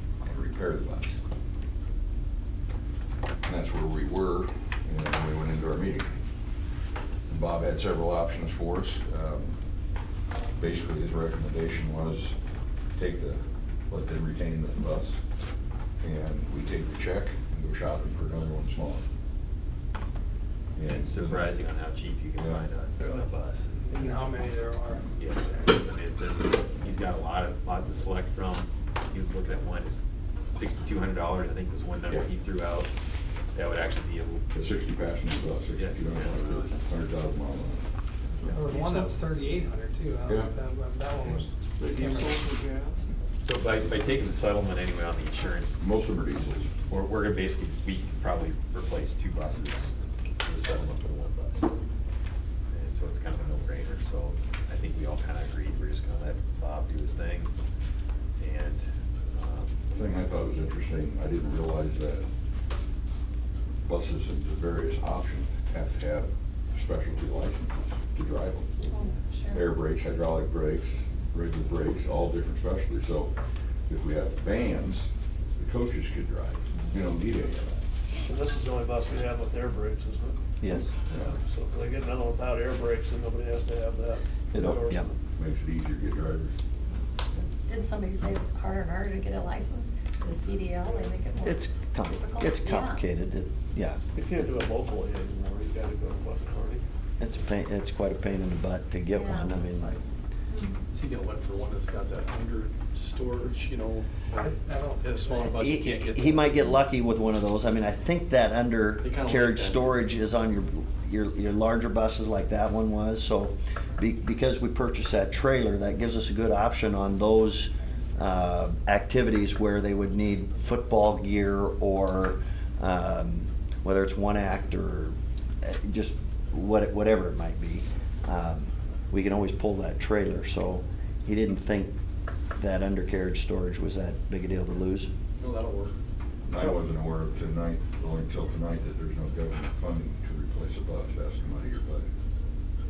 and repair the bus. And that's where we were, and then we went into our meeting. And Bob had several options for us. Um, Basically, his recommendation was take the, let them retain the bus, and we take the check and go shopping for another one smaller. And- uh, It's surprising on how cheap you can Yeah. find a, a bus. And how many there are. Yeah, I mean, there's a- he's got a lot of, lot to select from. He was looking at one, it's sixty-two hundred dollars, I think was one number he Yeah. threw out. That would actually be The a, sixty passenger bus, Yes. sixty-two hundred, hundred thousand mile. an There hour. was one that was thirty-eight hundred too. I don't know if Yeah. that, but that one was. They came diesel with- so by, by taking the settlement anyway on the insurance, Most of them are diesels. we're, we're gonna basically, we could probably replace two buses in the settlement for one bus. And so it's kind of a no-brainer, so I think we all kind of agreed, we're just gonna let Bob do his thing. And, um, The thing I thought was interesting, I didn't realize that buses and the various options have to have specialty licenses to drive them. Air brakes, hydraulic brakes, regular brakes, all different specialties. So if we have vans, the coaches could drive. You don't need any of that. And this is the only bus we have with air brakes, isn't it? Yes, Yeah, So if they get another one without air brakes, then nobody has to have that. It'll- yeah. Makes it easier to get drivers. Didn't somebody say it's harder and harder to get a license, the CDL, they make it more it's, com- difficult? it's Yeah. complicated, It- yeah. You can't do it locally anymore, you gotta go to Buck Carney. It's a pain, it's quite a pain in the butt to get Yeah, one, I that's mean, what- Mm. So you get one for one that's got that under storage, you know, I I don't. a smaller bus, he, you can't get. he might get lucky with one of those, I mean, I think that They kinda like undercarriage that. storage is on your, your, your larger buses like that one was, so be, because we purchased that trailer, that gives us a good option on those, uh, activities where they would need football gear or, um, whether it's one act or uh, just what, whatever it might be. Um, we can always pull that trailer, so he didn't think that undercarriage storage was that big a deal to lose. No, that'll work. I wasn't aware of tonight, only until tonight, that there's no government funding to replace a bus, that's the money you're budget.